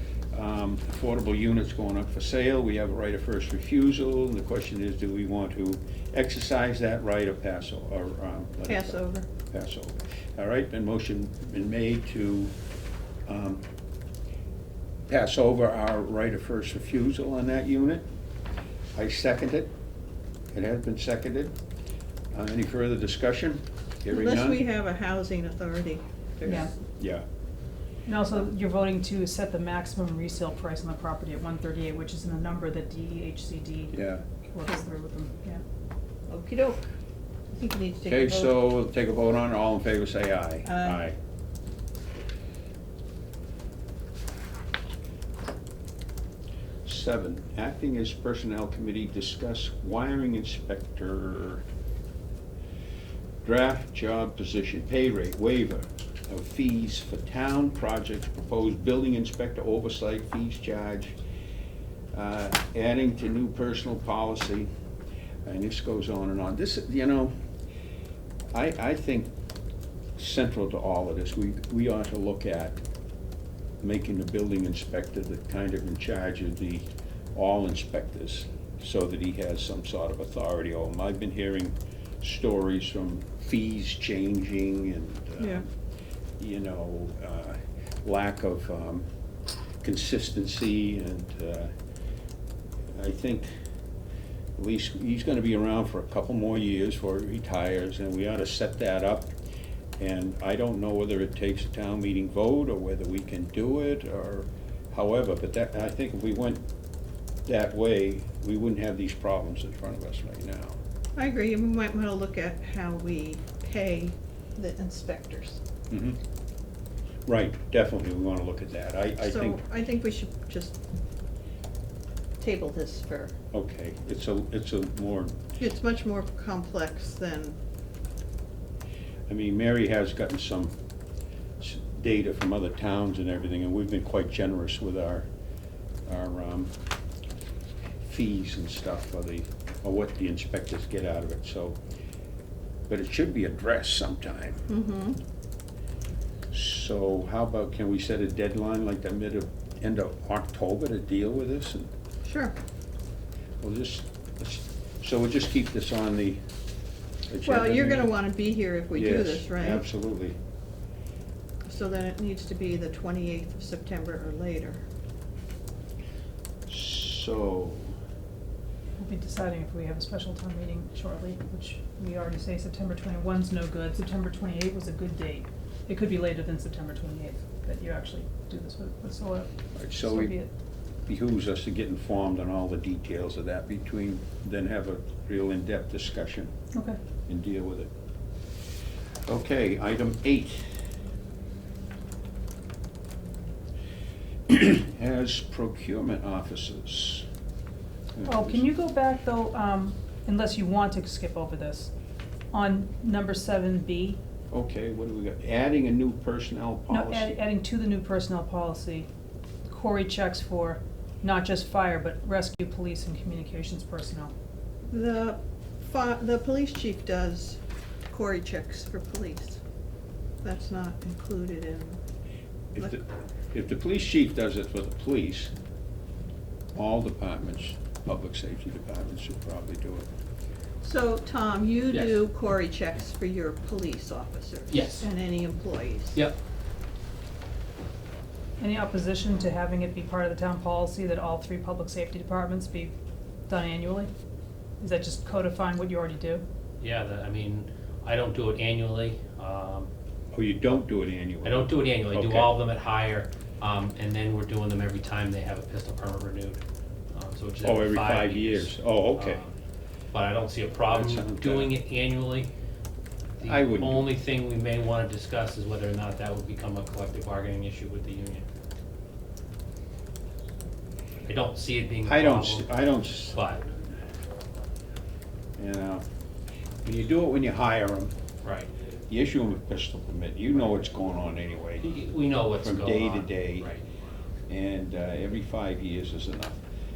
um, affordable unit's going up for sale. We have a right of first refusal. And the question is, do we want to exercise that right or pass o- or? um, let it go? Pass over. Pass over. All right, been motion been made to um, pass over our right of first refusal on that unit. I second it. It has been seconded. Uh, Any further discussion? Hearing Unless none? we have a housing authority. there's- Yeah. Yeah, And also, you're voting to set the maximum resale price on the property at one thirty-eight, which is the number that E DHCD yeah. works through with them, yeah. Okey-doke. I think you need to take a Okay, vote. so we'll take a vote on it. All in favor, say aye. Aye. Seven, acting as personnel committee, discuss wiring inspector. Draft job position, pay rate waiver of fees for town projects, proposed building inspector oversight fees charge. uh, Adding to new personal policy, and this goes on and on. This, you know, I, I think central to all of this, we, we ought to look at making the building inspector the kind of in charge of the, all inspectors, so that he has some sort of authority over them. I've been hearing stories from fees changing and, Yeah. uh, you know, uh, lack of um, consistency and, uh, I think at least he's gonna be around for a couple more years before he retires, and we ought to set that up. And I don't know whether it takes a town meeting vote, or whether we can do it, or however, but that, I think if we went that way, we wouldn't have these problems in front of us right now. I agree, and we might wanna look at how we pay the inspectors. Mhm. Right, definitely, we wanna look at that, I, I think, So I think we should just table this for, okay, it's a, it's a more it's much more complex than, I mean, Mary has gotten some s- data from other towns and everything, and we've been quite generous with our, our um, fees and stuff for the, or what the inspectors get out of it, so. But it should be addressed sometime. mm-hmm, So how about, can we set a deadline like the mid of, end of October to deal with this? And sure. We'll just, let's- so we'll just keep this on the agenda. Well, you're gonna now? wanna be here if we do Yes, this, right? Absolutely. So then it needs to be the twenty-eighth of September or later. So, We'll be deciding if we have a special town meeting shortly, which we already say September 21 is no good, September twenty-eight was a good date. It could be later than September twenty-eighth, that you actually do this with, with solar. Right, so be it it. behooves us to get informed on all the details of that between, then have a real in-depth discussion Okay. and deal with it. Okay, item eight. As procurement officers. Oh, can you go back though, um, unless you want to skip over this, on number seven B? Okay, what do we got? Adding a new personnel No, add- policy. adding to the new personnel policy, Corey checks for not just fire, but rescue, police, and communications personnel. The fi- the police chief does Cory checks for police. That's not included in, If the, if the police chief does it for the police, all departments, public safety departments should probably do it. so Tom, you Yes. do Cory checks for your police officers? Yes. And any employees? Yep. Any opposition to having it be part of the town policy that all three public safety departments be done annually? Is that just codifying what you already do? Yeah, the- I mean, I don't do it annually. Um, Oh, you don't do it annually? I don't do it annually, I do Okay. all of them at higher. Um, and then we're doing them every time they have a pistol permit renewed. Um, so it's Oh, every five years. Oh, okay. Um, But I don't see a That sounds problem doing it annually. I wouldn't. The only thing we may wanna discuss is whether or not that would become a collective bargaining issue with the union. I don't see it being a I problem. don't, s- I don't, s- But, you know, when you do it when you hire them, right, you issue them a pistol permit, you know what's going on anyway. we we know what's From going on. day to day. Right. And uh, every five years is enough.